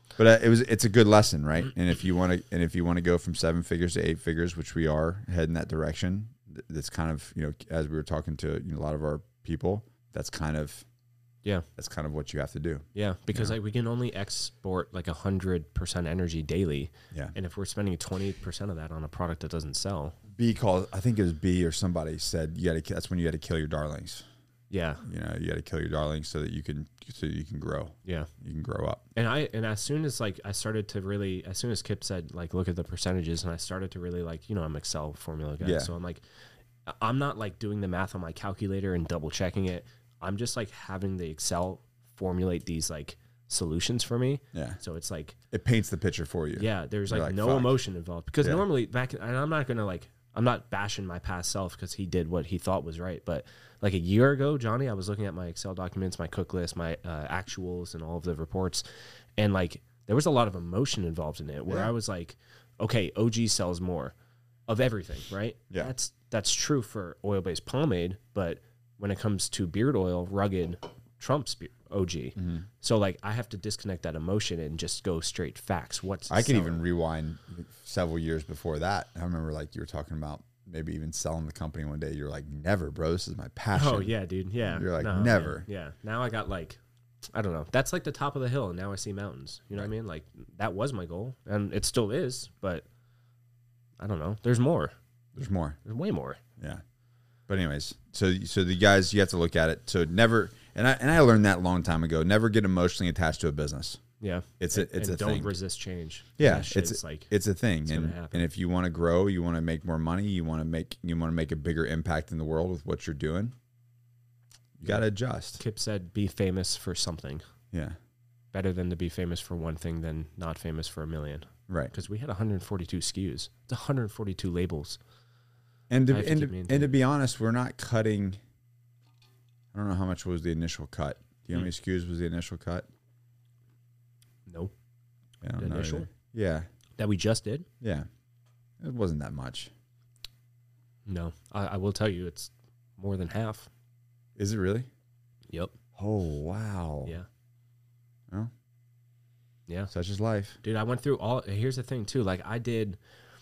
but uh, it was it's a good lesson, right? And if you want to, and if you want to go from seven figures to eight figures, which we are heading that direction, th- that's kind of you know as we were talking to you know, a lot of our people, that's kind of yeah. that's kind of what you have to do. Yeah. Because like we can only export like 100% energy daily. Yeah. And if we're spending 20% of that on a product that doesn't sell, B called, I think it was B or somebody said you got to. That's when you got to kill your darlings. yeah. You know, you got to kill your darlings so that you can so you can grow. Yeah. You can grow up. and I and as soon as like I started to really as soon as Kip said like look at the percentages and I started to really like you know I'm Excel formula guy Yeah. so I'm like I- I'm not like doing the math on my calculator and double checking it I'm just like having the Excel formulate these like solutions for me Yeah. so it's like It paints the picture for you. yeah there's You're like, like, no "Fuck." emotion involved because Yeah. normally back and I'm not gonna like I'm not bashing my past self because he did what he thought was right but like a year ago Johnny I was looking at my Excel documents my cook list my uh, actuals and all of the reports and like there was a lot of emotion involved in it where I was like okay OG sells more of everything right Yeah. that's that's true for oil based pomade but when it comes to beard oil rugged Trump's be- OG Mm-hmm. so like I have to disconnect that emotion and just go straight facts what's I can selling? even rewind several years before that. I remember like you were talking about maybe even selling the company one day. You're like, never, bro. This is my passion. Oh yeah, dude. Yeah. You're like, man. never. Yeah. Now I got like I don't know. That's like the top of the hill and now I see mountains. You know what I mean? Like that was my goal and it still is, but I don't know. There's more. There's more. There's way more. Yeah. But anyways, so so the guys, you have to look at it. So never, and I and I learned that a long time ago. Never get emotionally attached to a business. Yeah. It's a it's and a don't thing. resist change. yeah, That shit's it's like it's a thing, gonna and happen. and if you want to grow, you want to make more money, you want to make you want to make a bigger impact in the world with what you're doing. You got to adjust. Kip said be famous for something. Yeah, Better than to be famous for one thing than not famous for a million. right. Because we had 142 SKUs. It's 142 labels. And to, I have to and, keep to- me in and to shape. be honest, we're not cutting. I don't know how much was the initial cut. Do you Hmm. know how many SKUs was the initial cut? No. Yeah, I don't The know initial? either. Yeah, That we just did? yeah. It wasn't that much. No. I, I will tell you it's more than half. Is it really? Yep. Oh wow. Yeah. Oh. Yeah. Such is life. Dude, I went through all here's the thing too. Like I did